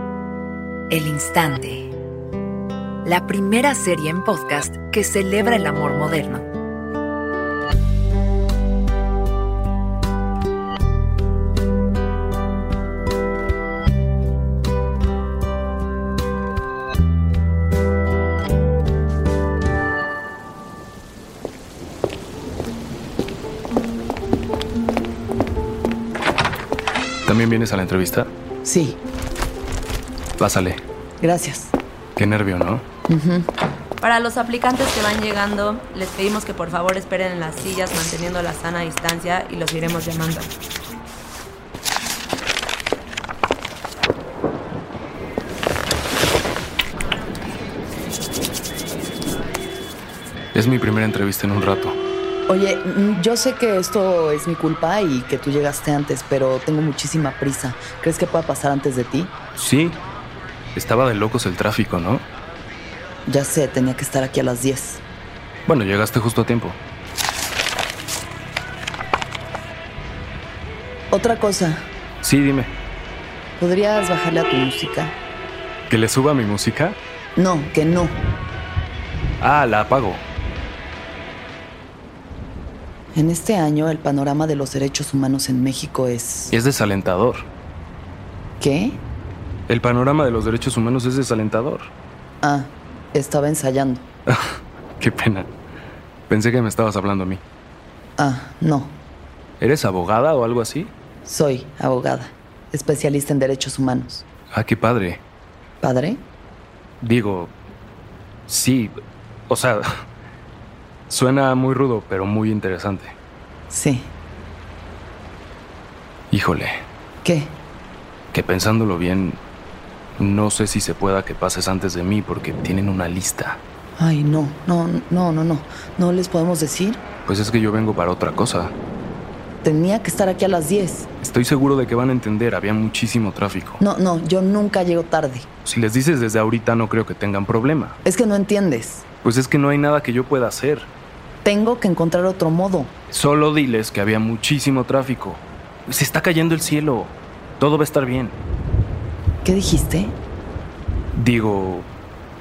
El Instante, la primera serie en podcast que celebra el amor moderno. ¿También vienes a la entrevista? Sí, Pásale. gracias. Qué nervio, ¿no? Para los aplicantes que van llegando, les pedimos que por favor esperen en las sillas manteniendo la sana distancia y los iremos llamando. Es mi primera entrevista en un rato. Oye, mm, yo sé que esto es mi culpa y que tú llegaste antes, pero tengo muchísima prisa. ¿Crees que pueda pasar antes de ti? Sí. Estaba de locos el tráfico, ¿no? Ya sé, tenía que estar aquí a las 10. Bueno, llegaste justo a tiempo. Otra cosa, Sí, dime. ¿podrías bajarle a tu música? ¿Que le suba mi música? No, que no. Ah, la apago. En este año el panorama de los derechos humanos en México es... Es desalentador. ¿Qué? El panorama de los derechos humanos es desalentador. Ah, estaba ensayando. Qué pena. Pensé que me estabas hablando a mí. Ah, no. ¿Eres abogada o algo así? Soy abogada, especialista en derechos humanos. Ah, qué padre. ¿Padre? Digo, sí. O sea, suena muy rudo, pero muy interesante. Sí. Híjole, ¿Qué? que pensándolo bien, no sé si se pueda que pases antes de mí porque tienen una lista. Ay, no, no, no, no, no. No les podemos decir. Pues es que yo vengo para otra cosa. Tenía que estar aquí a las 10. Estoy seguro de que van a entender, había muchísimo tráfico. No, no, yo nunca llego tarde. Si les dices desde ahorita no creo que tengan problema. Es que no entiendes. Pues es que no hay nada que yo pueda hacer. Tengo que encontrar otro modo. Solo diles que había muchísimo tráfico. Se está cayendo el cielo. Todo va a estar bien. ¿Qué dijiste? Digo,